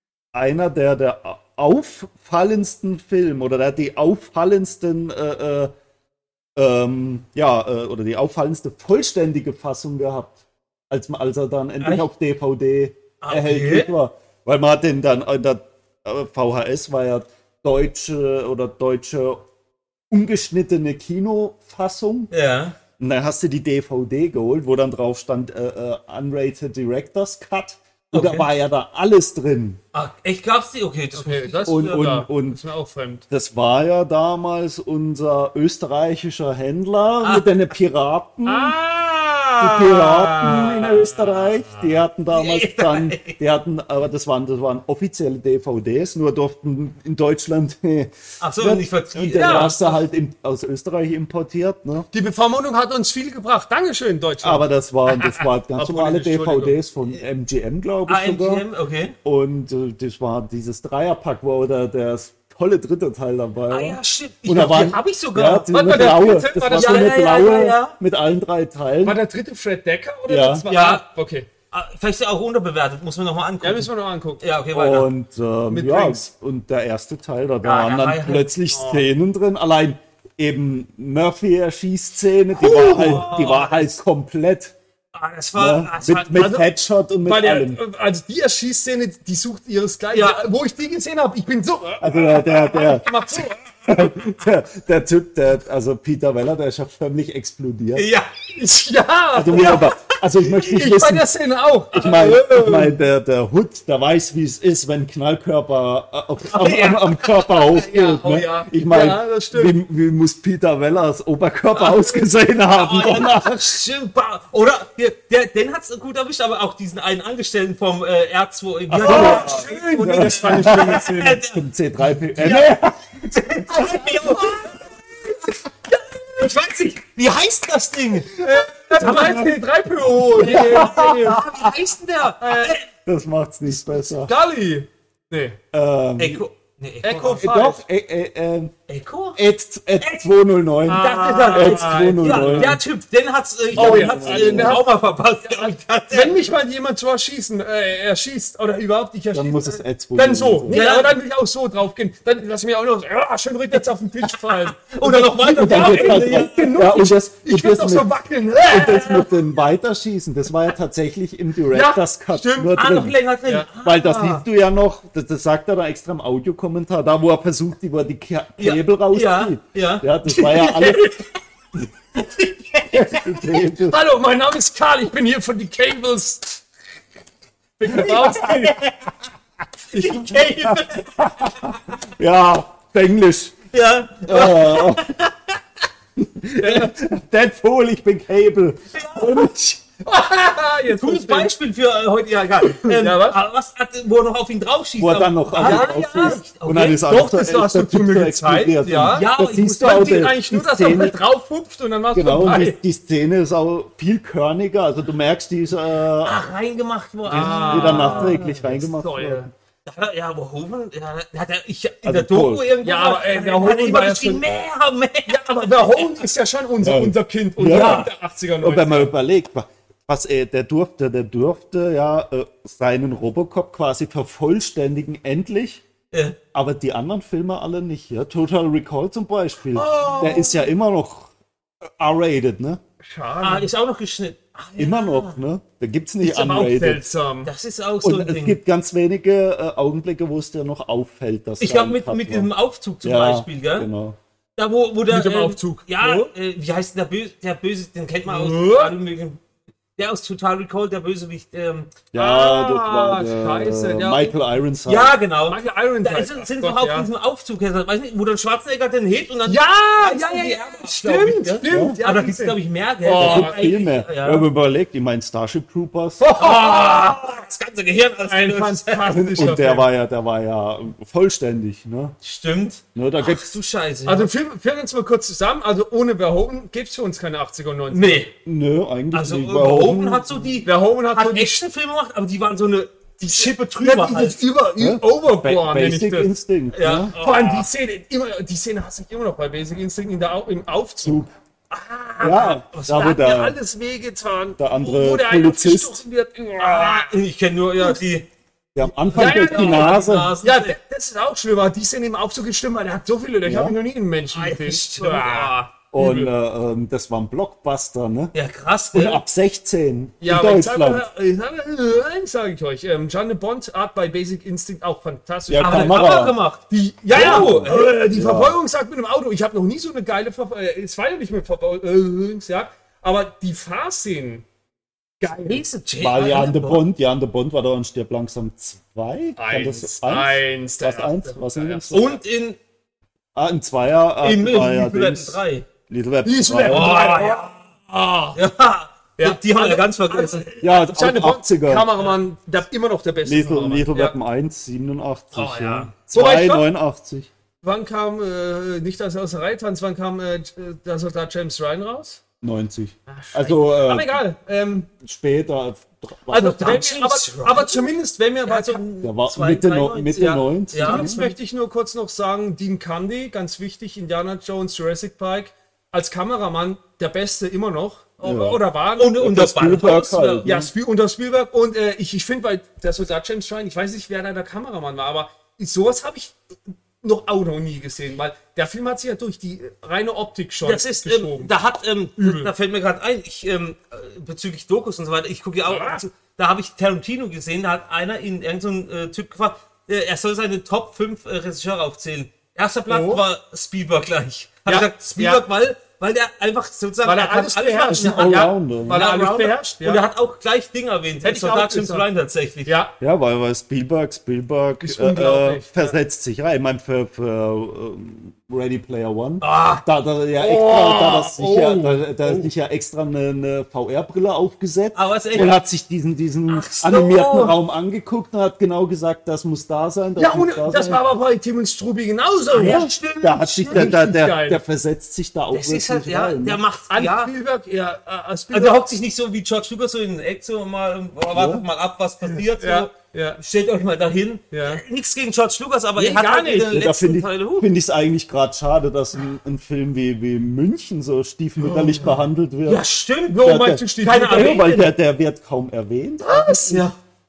einer der, der auffallendsten Filme oder der die auffallendsten, äh, äh, ähm, ja, äh, oder die auffallendste vollständige Fassung gehabt, als, man- als er dann endlich Echt? auf DVD Ah, erhältlich okay. war. Weil man hat den dann in der äh, VHS war ja deutsche oder deutsche ungeschnittene Kinofassung. Ja. Und dann hast du die DVD geholt, wo dann drauf stand äh, äh, Unrated Directors Cut. Und Okay. da war ja da alles drin. Ah, echt gab's die? Okay, das okay, das Und, und, ja. und mir auch fremd. das war ja damals unser österreichischer Händler Ah. mit den Piraten. Ah! Piraten in Österreich, die hatten damals dann, die hatten, aber das waren, das waren offizielle DVDs, nur durften in Deutschland, ne, Ach so, nicht und verziehen. der Ja. hast du halt im- aus Österreich importiert, ne? Die Bevormundung hat uns viel gebracht. Dankeschön, Deutschland. Aber das waren, das waren ganz Obwohl, normale Entschuldigung. DVDs von MGM, glaube Ah, ich sogar. AMGM, okay. Und äh, das war dieses Dreierpack, wo der, der tolle dritte Teil dabei war. Ah ja, shit. Ich Und da glaub, die waren- hab ich sogar. Ja, die Warte eine mal, der blaue, dritte das war war das- so Ja, eine ja, ja, blaue ja, ja. mit allen drei Teilen. war der dritte Fred Decker oder Ja. das war Ja. Ah, okay. Äh, Ah, Vielleicht ist er auch unterbewertet, muss man nochmal Ja, angucken. müssen wir noch angucken. Ja, okay, weiter. Und ähm, Mit ja, Drinks. und der erste Teil, da, da Ah, Ja, da waren dann war ja- plötzlich oh. Szenen drin. Allein eben Murphy-Erschießszene, die war halt, die war halt komplett. ah, das war. Ne? Das war Mit, mit also, Headshot und mit Weil allem. der, also die Erschießszene, die sucht ihresgleichen. Ja. Wo ich die gesehen habe, ich bin so. äh, Also der, der, der, Macht so. der, der Typ, der, also Peter Weller, der ist ja förmlich explodiert. ja. Ich, ja. Also, mir aber, also ich möchte nicht Ich bei wissen, der Szene auch. ich meine, Äh. ich mein, der, der Hood, der weiß, wie es ist, wenn Knallkörper äh, auf, am, am, am Körper hochgeht. Ja, oh ne? ja. Ich meine, Ja, das wie, stimmt. wie muss Peter Wellers Oberkörper ausgesehen haben? Oh, danach? Stimmt, bah. Oder hier, der, den hat's gut erwischt, aber auch diesen einen Angestellten vom äh, R2. Wie heißt der? Ach so, schön. Und Ja, das fand ich schöne Szene. Äh, Zum C3P. Äh, nee. der- Wie heißt das Ding? Äh, 13, 3 PO. Yeah, yeah, yeah. Wie heißt denn der? Äh, Das macht's nicht besser. Gali. Nee. Ähm, Echo. Nee, Echo äh, 5. doch, äh, äh, äh, Echo? Ed, Ed 209. Ah, Das Ed ist er. Ja, 209. der Typ, den hat's, äh, ich glaub, Oh, den ja. hat's äh, den auch mal verpasst. Wenn mich mal jemand so erschießen, äh, erschießt oder überhaupt nicht erschießt, Dann muss es äh, Ed 209 dann so. sein. Nee, Ja. aber dann will ich auch so drauf gehen. Dann lass mich auch noch ja, schön rückwärts auf den Tisch fallen. Oder noch weiter. Und dann Ja, geht's ey, halt nee, drauf. genug. Ja, und das- ich und will das doch mit- so wackeln. Äh, Und das mit dem Weiterschießen, das war ja tatsächlich im Director's Cut stimmt. nur Ah, noch drin. länger drin. Ja. Weil das siehst du ja noch, das, das sagt er da extra im Audiokommentar, da wo er versucht, die, wo er die Ke- Hebel rauszieht. ja. ja, das war ja alles. Die Hebel. Hallo, mein Name ist Karl, ich bin hier von The Cables. Bin raus. Ich Cables. ja, Englisch. Ja. Deadpool, ich bin Cable. Gutes Jetzt gutes Beispiel. Beispiel für äh, heute, ja, egal. Ähm, Ja, was? aber was hat, wo er noch auf ihn drauf schießt? Wo er dann aber- noch alles ja, aufschießt. ja. Und dann ist Doch, alles das der- hast der du zu mir Pixel gezeigt, explodiert. ja. Und Ja, aber das ich siehst du muss- auch, Man sieht der- eigentlich nur, die dass er Szene, mit drauf hupft und dann war's Genau, und die, vorbei. die Szene ist auch viel körniger. Also du merkst, die ist äh, Ach, reingemacht worden. wieder nachträglich reingemacht. worden. Ah. Toll. Ja, ja, aber Hoven, ja, hat er, ich, in Also der Doku Paul. irgendwo, Ja, aber, ey, der hat Hoven er immer war ja geschrien, schon- mehr, mehr. Aber der Hound ist ja schon unser, Ja. unser Kind, unser Ja. Kind der 80er, Und 90er. wenn man überlegt, wa- was er, der durfte, der durfte ja äh, seinen Robocop quasi vervollständigen, endlich. Äh, Aber die anderen Filme alle nicht. Ja? Total Recall zum Beispiel. Oh. Der ist ja immer noch äh, R-rated, ne? ah, Schade. ist auch noch geschnitten. Ah, ja, Immer noch, ne? Da gibt's nicht Ist aber auch unrated. seltsam. Das ist auch so Und ein es Ding. gibt ganz wenige äh, Augenblicke, wo es dir noch auffällt, dass ich da glaube, ein mit, Cut mit war. diesem Aufzug zum Ja, Beispiel, gell? Genau. Da, wo, wo der, Mit dem ähm, Aufzug. Ja, Wo? äh, wie heißt denn der Böse, der Böse, den kennt man aus Wo? allem möglichen. Der aus Total Recall, der Bösewicht, ähm, Ja, Ah, das war der scheiße, ja. Michael Ironside. ja, genau. Michael Ironside. Da ist, sind Ach wir Gott, auf ja. diesem Aufzug, also, weiß nicht, wo dann Schwarzenegger den hebt und dann. Ja, ja, die ja, ja, Ärmel ab, glaub stimmt, stimmt. Ja, aber da gibt es, gesehen. glaube ich, mehr, gell? Oh, Da gibt's Gibt viel mehr. eigentlich- Ja. Wenn man überlegt, ich meine Starship Troopers. Das ganze Gehirn als ein fantastischer und der Film. war ja, der war ja vollständig, ne? Stimmt. ne da gibt's Ach du Scheiße. Also führen führen wir uns mal kurz zusammen. Also ohne Verhoeven gibt es für uns keine 80er und 90er. nee. nö, ne, eigentlich Also nicht. Open hat so die Verhoeven hat, hat so die Actionfilme gemacht, aber die waren so eine die Schippe Ja, drüber die halt. ist über, Ja? Ne? ba overborn, nenne ich Basic das. Instinct, Ja. ne? Vor allem die Szene, immer, die Szene hasse ich immer noch bei Basic Instinct in der, Au- im Zug. Aufzug. Ah, ja, da wo hat mir der, alles wehgetan. der andere Wo der eine Polizist- aufgestoßen wird. Ja, Ah, ich kenne nur ja die der am Anfang durch die ja, Nase. ja, d- Äh, das ist auch schlimmer. Die Szene im Aufzug ist schlimmer. Der hat so viele Löcher. Ja. Hab Ich habe noch nie einen Menschen Ah, ja, gekriegt. stimmt. Ah. Und äh, ähm, das war ein Blockbuster, ne? ja krass, Und gell? ab 16 Ja, in aber ich Deutschland. sage, ich sage, ich sage ich euch, ähm, Jeanne Bond hat bei Basic Instinct auch fantastisch. Ja, Aber Aber der Kamera. Kamera gemacht. die, ja, ja, Oh, äh, die Verfolgungsjagd mit dem Auto. Ich habe noch nie so eine geile Verfolgungsjagd. Es war ja nicht mehr Verfolgungsjagd, aber die Fahrszenen. Geil. Nächste Jane War Jan de Eyre. Bond, Jan de Bond war da und stirbt langsam zwei. Kann Eins, das eins? eins, Was der eins? erste. Was sind das? Und in Ah, ein Zweier. Ah, in Little Zweier, Weapon Dings. 3. Little Weapon Little 3. Weapon Oh, Ah, ja. Ja. Ja. Also, Die haben wir ja ganz vergessen. Ja, auch Jeanne Bond, 80er. Kameramann, der immer noch der beste. Little, Kameramann. Little Ja. Weapon 1, 87. Oh, ja. ja. Wobei 2, ich doch- 89. Wann kam, äh, nicht dass er aus der Reihe tanzt, wann kam äh, der Soldat James Ryan raus? 90. also Ah, Aber äh, egal. Ähm, später. also, Soldat wenn James wir, aber, Ryan? aber zumindest, wenn wir bei so der war zwei, Mitte, drei, no, neunzig, Mitte ja. 90. Ja. Sonst möchte ich nur kurz noch sagen, Dean Candy, ganz wichtig, Indiana Jones, Jurassic Park, als Kameramann der Beste immer noch. O- Oder war. Und, und das war Spielberg halt, ja, ne? Spiel, unter Spielberg. Und äh, ich, ich finde bei der Soldat James Ryan, ich weiß nicht, wer da der Kameramann war, aber sowas habe ich noch auch noch nie gesehen, weil der Film hat sich ja durch die äh, reine Optik schon Das ist, ähm, da hat, ähm, da fällt mir gerade ein, ich, ähm, äh, bezüglich Dokus und so weiter, ich gucke ja auch, Ah. da habe ich Tarantino gesehen, da hat einer ihn, irgend so ein äh, Typ gefragt, äh, er soll seine Top 5 äh, Regisseure aufzählen. Erster Platz Oh. war Spielberg gleich. Hat Ja, gesagt, Spielberg, ja. weil, weil der einfach sozusagen, Weil er kann alles beherrscht, machen, ein der hat- Allrounder, ne? weil er alles Allrounder. beherrscht. Ja. Und er hat auch gleich Ding erwähnt, Hätte ich auch Soldat James gesagt. Ryan tatsächlich. ja, Ja, weil, weil Spielberg, Spielberg Ist äh, äh, unglaublich, ja. versetzt sich rein. Ich meine, für, für ähm, Ready Player One. Ah. Da hat er ja extra, da hat er sich oh, ja, da, da hat sich ja extra eine, eine VR-Brille aufgesetzt Ah, was echt? und hat sich diesen, diesen so. animierten Raum angeguckt und hat genau gesagt, das muss da sein. Das Ja, muss und das war aber bei Tim und Strubi genauso. ja, stimmt. Da hat sich der, der, Richtig der, geil. der versetzt sich da auch Das ist halt, ja, rein, ne? der macht, An ja, Spielberg, ja, äh, an also der Spielberg. hockt sich nicht so wie George Lucas so in den Eck so mal, oh, wartet mal ab, was passiert, so. Ja, ja. Stellt euch mal dahin. Ja. Nichts gegen George Lucas, aber Nee, er hat gar halt in nicht. den Ja, da letzten finde ich Teile hoch. finde ich es eigentlich gerade schade, dass ein, ein Film wie, wie München so stiefmütterlich behandelt wird. Oh, Ja, stimmt. Der- Oh, der- meinst du, steht keine Ja, weil Ahnung. der, der wird kaum erwähnt. Ja.